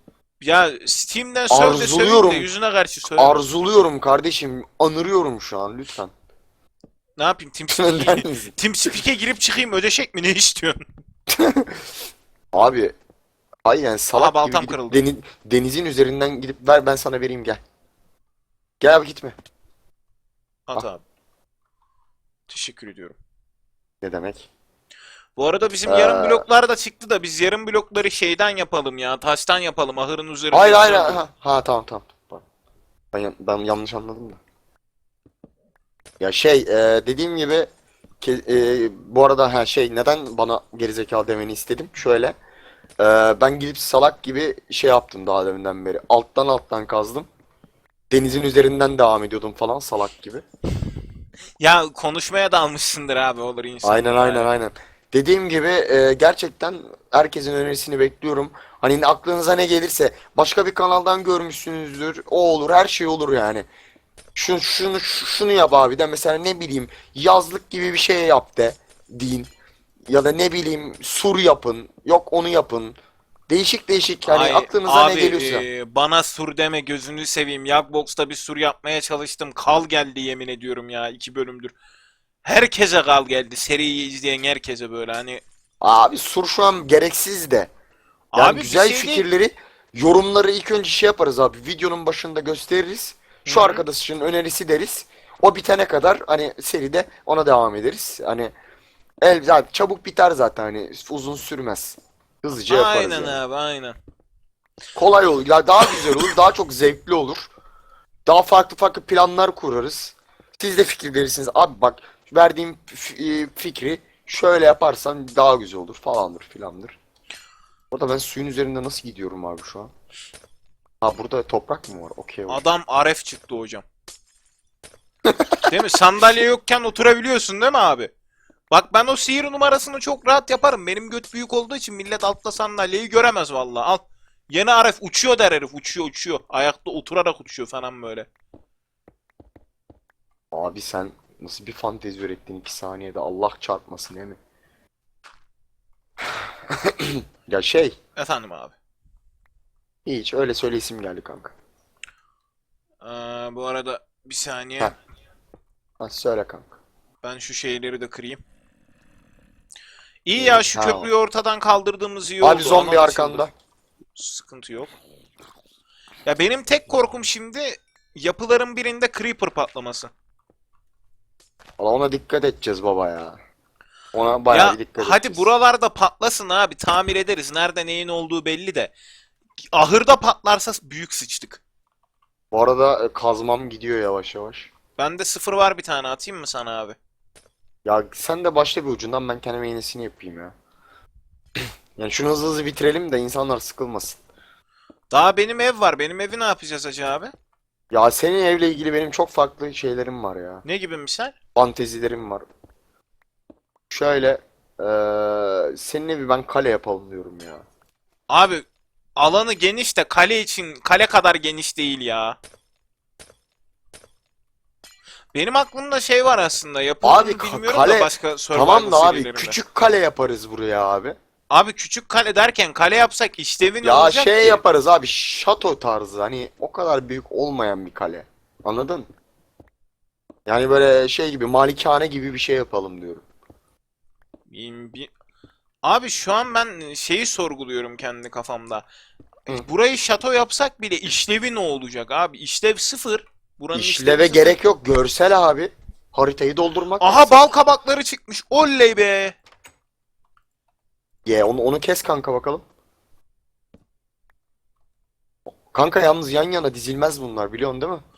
ya Steam'den söyle de yüzüne karşı söyle. Arzuluyorum kardeşim. Anırıyorum şu an lütfen. ne yapayım? TeamSpeak'e? TeamSpeak'e girip çıkayım ödeşek mi? Ne istiyorsun? Abi aynen salak gibi baltam gidip kırıldı. deni- denizin üzerinden gidip ver ben sana vereyim gel. Gel abi gitme. At Ah. abi. Teşekkür ediyorum. Ne demek? Bu arada bizim Ee, yarım bloklar da çıktı da biz yarım blokları şeyden yapalım ya. Taştan yapalım. Ahırın üzerinde. Hayır hayır ha, ha tamam tamam. Pardon. Ben, ben yanlış anladım da. Ya şey e, dediğim gibi ke- e, bu arada ha şey neden bana gerizekalı demeni istedim? Şöyle e, ben gidip salak gibi şey yaptım daha deminden beri. Alttan alttan kazdım. Denizin üzerinden devam ediyordum falan salak gibi. Ya konuşmaya dalmışsındır abi olur insan. Aynen aynen aynen. Dediğim gibi e, gerçekten herkesin önerisini bekliyorum. Hani aklınıza ne gelirse başka bir kanaldan görmüşsünüzdür. O olur, her şey olur yani. Şunu şunu şu- şunu yap abi de mesela ne bileyim yazlık gibi bir şey yap de deyin. Ya da ne bileyim sur yapın. Yok onu yapın. Değişik değişik yani Ay, aklınıza ne abi, geliyorsa. e, bana sur deme gözünü seveyim. Yakbox'ta bir sur yapmaya çalıştım. Kal geldi yemin ediyorum ya. iki bölümdür. Herkese kal geldi. Seriyi izleyen herkese böyle hani. Abi sur şu an gereksiz de. Yani Abi güzel şey değil. fikirleri, yorumları ilk önce şey yaparız abi. Videonun başında gösteririz. Şu Hı hı. arkadaşın önerisi deriz. O bitene kadar hani seride ona devam ederiz. Hani el zaten çabuk biter zaten hani uzun sürmez. Hızlıca yaparız Aynen yani. abi aynen. Kolay olur. Ya daha güzel olur, daha çok zevkli olur. Daha farklı farklı planlar kurarız. Siz de fikir verirsiniz. Abi bak verdiğim e, fikri şöyle yaparsan daha güzel olur falandır filandır. Orada ben suyun üzerinde nasıl gidiyorum abi şu an? Ha burada toprak mı var? Okey. Adam Aref çıktı hocam. Değil mi? Sandalye yokken oturabiliyorsun değil mi abi? Bak ben o sihir numarasını çok rahat yaparım. Benim göt büyük olduğu için millet altta sandalyeyi göremez vallahi. Al. Yeni Aref uçuyor der herif. Uçuyor uçuyor. Ayakta oturarak uçuyor falan böyle. Abi sen nasıl bir fantezi ürettin iki saniyede Allah çarpmasın değil mi? Ya şey Efendim abi. hiç öyle söyle isim geldi kanka. Ee, bu arada bir saniye. Heh. Ha söyle kanka. Ben şu şeyleri de kırayım. İyi ya şu Ha. köprüyü ortadan kaldırdığımız iyi oldu. Abi zombi Anam arkanda. Sıkıntı yok. Ya benim tek korkum şimdi yapıların birinde creeper patlaması. Valla ona dikkat edeceğiz baba ya. Ona bayağı Ya bir dikkat hadi edeceğiz. buralarda patlasın abi tamir ederiz. Nerede neyin olduğu belli de. Ahırda patlarsa büyük sıçtık. Bu arada e, kazmam gidiyor yavaş yavaş. Bende sıfır var bir tane atayım mı sana abi? Ya sen de başla bir ucundan ben kendime yenisini yapayım ya. Yani şunu hızlı hızlı bitirelim de insanlar sıkılmasın. Daha benim ev var. Benim evi ne yapacağız hacı abi? Ya senin evle ilgili benim çok farklı şeylerim var ya. Ne gibi misal? Fantezilerim var. Şöyle eee senin evi ben kale yapalım diyorum ya. Abi alanı geniş de kale için kale kadar geniş değil ya. Benim aklımda şey var aslında. Yapıldığını Abi ka- bilmiyorum kale- da başka survival Tamam da abi serilerinde. küçük kale yaparız buraya abi. Abi küçük kale derken kale yapsak işlevi ne Ya olacak şey ki? yaparız abi şato tarzı hani o kadar büyük olmayan bir kale. Anladın? Yani böyle şey gibi malikane gibi bir şey yapalım diyorum. Abi şu an ben şeyi sorguluyorum kendi kafamda. Hı. Burayı şato yapsak bile işlevi ne olacak abi? İşlev sıfır. Buranın işlevi İşleve sıfır. gerek yok. Görsel abi. Haritayı doldurmak Aha bal kabakları çıkmış. Oley be. Ye onu onu kes kanka bakalım. Kanka yalnız yan yana dizilmez bunlar biliyorsun değil mi?